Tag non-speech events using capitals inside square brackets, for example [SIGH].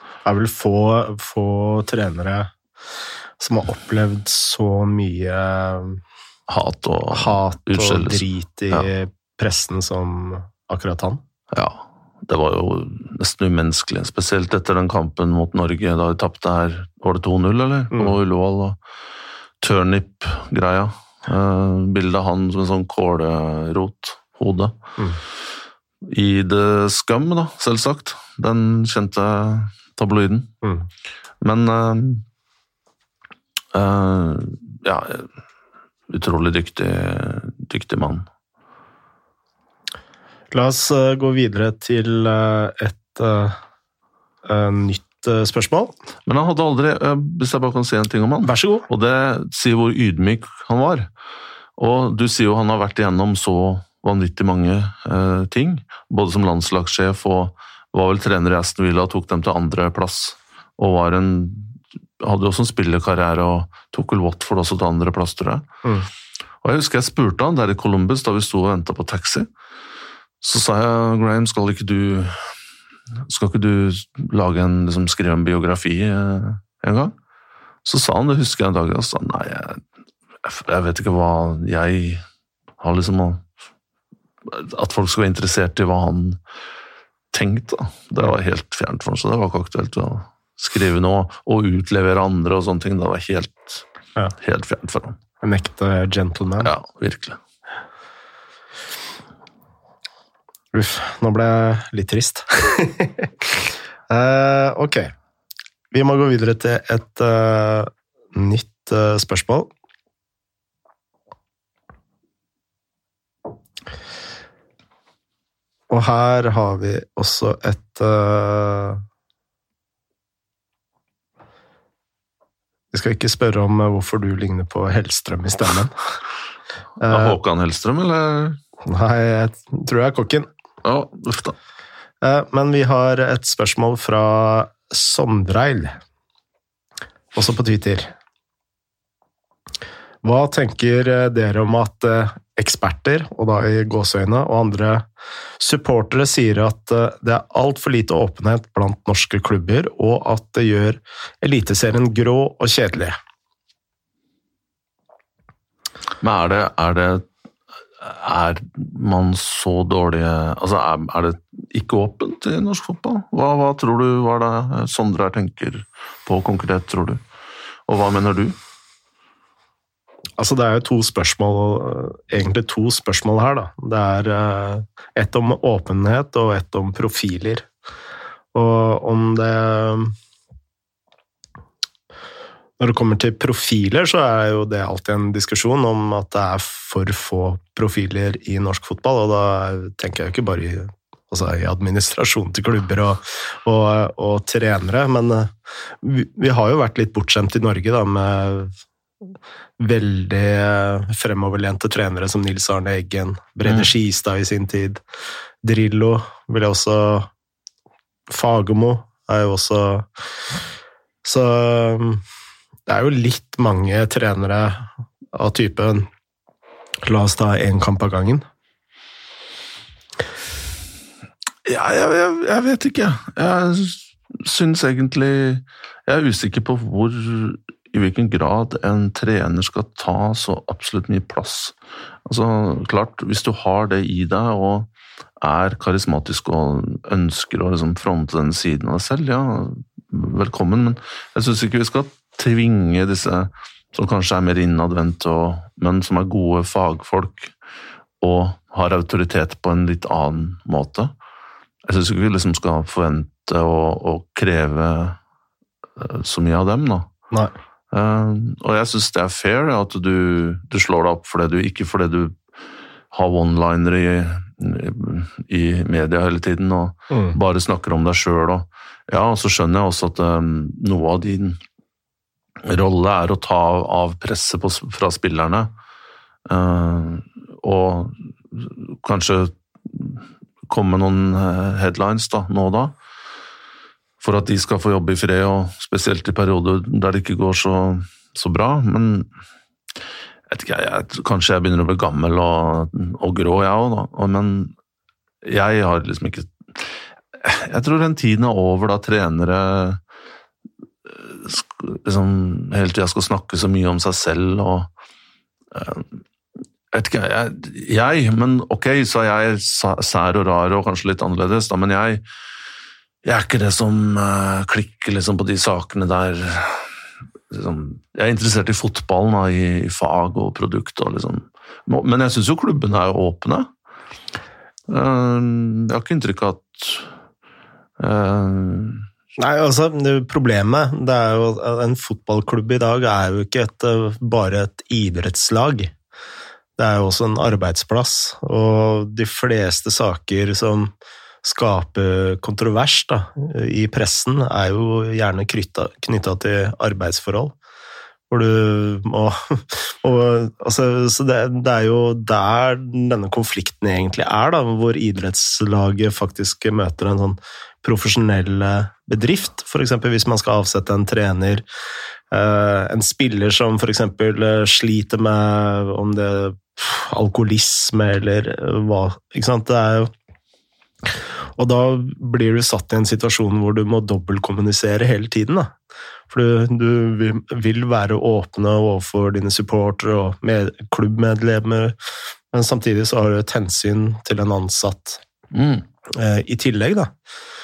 Det er vel få, få trenere som har opplevd så mye Hat og hat og drit i Ja. pressen som akkurat han. Ja, det var jo nesten umenneskelig. Spesielt etter den kampen mot Norge, da de tapte her. Var det 2-0, eller? På Mm. Ullevål. og Turnip-greia. Uh, Bildet av han som en sånn kålrot-hode. Mm. I The Scum, da, selvsagt. Den kjente tabloiden. Mm. Men eh, eh, Ja, utrolig dyktig, dyktig mann. La oss eh, gå videre til eh, et eh, nytt spørsmål. Men han hadde aldri Hvis jeg bare kan si en ting om han Vær så god. Og det sier hvor ydmyk han var. Og du sier jo han har vært igjennom så vanvittig mange eh, ting, både som landslagssjef og var vel trener i Aston Villa tok dem til andreplass. Og var en hadde også en spillerkarriere og tok vel Watford også til andreplass, tror jeg. Mm. Og jeg husker jeg spurte han der i Columbus da vi sto og venta på taxi. Så sa jeg Graham, skal ikke du skal ikke du lage en, liksom, skrive en biografi eh, en gang? Så sa han det, husker jeg en dag, og sa nei, jeg, jeg vet ikke hva jeg har liksom At folk skal være interessert i hva han tenkte. Det var helt fjernt for ham, så det var ikke aktuelt å skrive noe og utlevere andre og sånne ting. Det var helt, Ja. helt fjernt for ham. En ekte gentleman. Ja, virkelig. Uff, nå ble jeg litt trist. uh, [LAUGHS] ok. Vi må gå videre til et uh, nytt uh, spørsmål. Og her har vi også et Vi skal ikke spørre om hvorfor du ligner på Hellstrøm i stemmen. Håkan Hellstrøm, eller? nei, jeg tror jeg er kokken. Ja, uff da. Eh, Men vi har et spørsmål fra Sondreil, også på Twitter. Hva tenker eh, dere om at eh, eksperter, og da i gåseøyne, og andre supportere sier at det er altfor lite åpenhet blant norske klubber, og at det gjør Eliteserien grå og kjedelig? Men er det, er det, er man så dårlige Altså, er, er, det ikke åpent i norsk fotball? Hva, hva tror du hva er det Sondre her tenker på konkret, tror du? Og hva mener du? Altså, det er jo to spørsmål, egentlig to spørsmål her, da. Det er uh, ett om åpenhet og ett om profiler. Og om det når det kommer til profiler, så er jo det alltid en diskusjon om at det er for få profiler i norsk fotball, og da tenker jeg jo ikke bare i, altså i administrasjon til klubber og, og, og trenere, men eh, vi, vi, har jo vært litt bortskjemt i Norge da, med veldig eh, fremoverlente trenere som Nils Arne Eggen, Brede mm. Skistad i sin tid, Drillo vil jeg også Fagermo er jo også Så det er jo litt mange trenere av typen La oss ta én kamp av gangen. Ja, jeg, jeg, jeg, vet ikke. Jeg syns egentlig Jeg er usikker på hvor i hvilken grad en trener skal ta så absolutt mye plass. Altså, klart, Hvis du har det i deg og er karismatisk og ønsker å liksom fronte den siden av deg selv, ja, velkommen, men jeg syns ikke vi skal tvinge disse som kanskje er mer innadvendte, men som er gode fagfolk og har autoritet på en litt annen måte. Jeg syns ikke vi liksom skal forvente og, og, kreve eh, så mye av dem, da. Nei. Uh, og jeg syns det er fair at du, du, slår deg opp fordi du, ikke fordi du har one-linere i, i, media hele tiden og mm. bare snakker om deg sjøl. Ja, og så skjønner jeg også at um, noe av din rolle er å ta av presset fra spillerne. Uh, og kanskje komme med noen eh, headlines da, nå og da. For at de skal få jobbe i fred, og spesielt i perioder der det ikke går så, så bra. Men jeg ikke, jeg, kanskje jeg begynner å bli gammel og, og grå, jeg òg, Men jeg har liksom ikke Jeg tror den tiden er over da trenere liksom, hele tida skal snakke så mye om seg selv og Jeg vet ikke, jeg, jeg, men ok, så er jeg sær og rar og kanskje litt annerledes, da, men jeg, jeg er ikke det som uh, klikker liksom, på de sakene der liksom, Jeg er interessert i fotballen, da, i, i, fag og produkt. Og, liksom. Men jeg syns jo klubbene er åpne. Uh, jeg har ikke inntrykk av at Nei, altså, Problemet det er jo at en fotballklubb i dag er jo ikke et, eh, bare et idrettslag. Det er jo også en arbeidsplass, og de fleste saker som skaper kontrovers da, i pressen, er jo gjerne knytta til arbeidsforhold. Hvor du må [LAUGHS] og, altså, Så det, det, er jo der denne konflikten egentlig er, da, hvor idrettslaget faktisk møter en sånn profesjonell bedrift. F.eks. hvis man skal avsette en trener, eh, en spiller som f.eks. Eh, sliter med om det er alkoholisme eller hva. Ikke sant? Det er jo og da blir du satt i en situasjon hvor du må dobbeltkommunisere hele tiden. Da. For du, du, vil være åpne overfor dine supportere og med, klubbmedlemmer, men samtidig så har du et hensyn til en ansatt mm. eh, i tillegg. Da.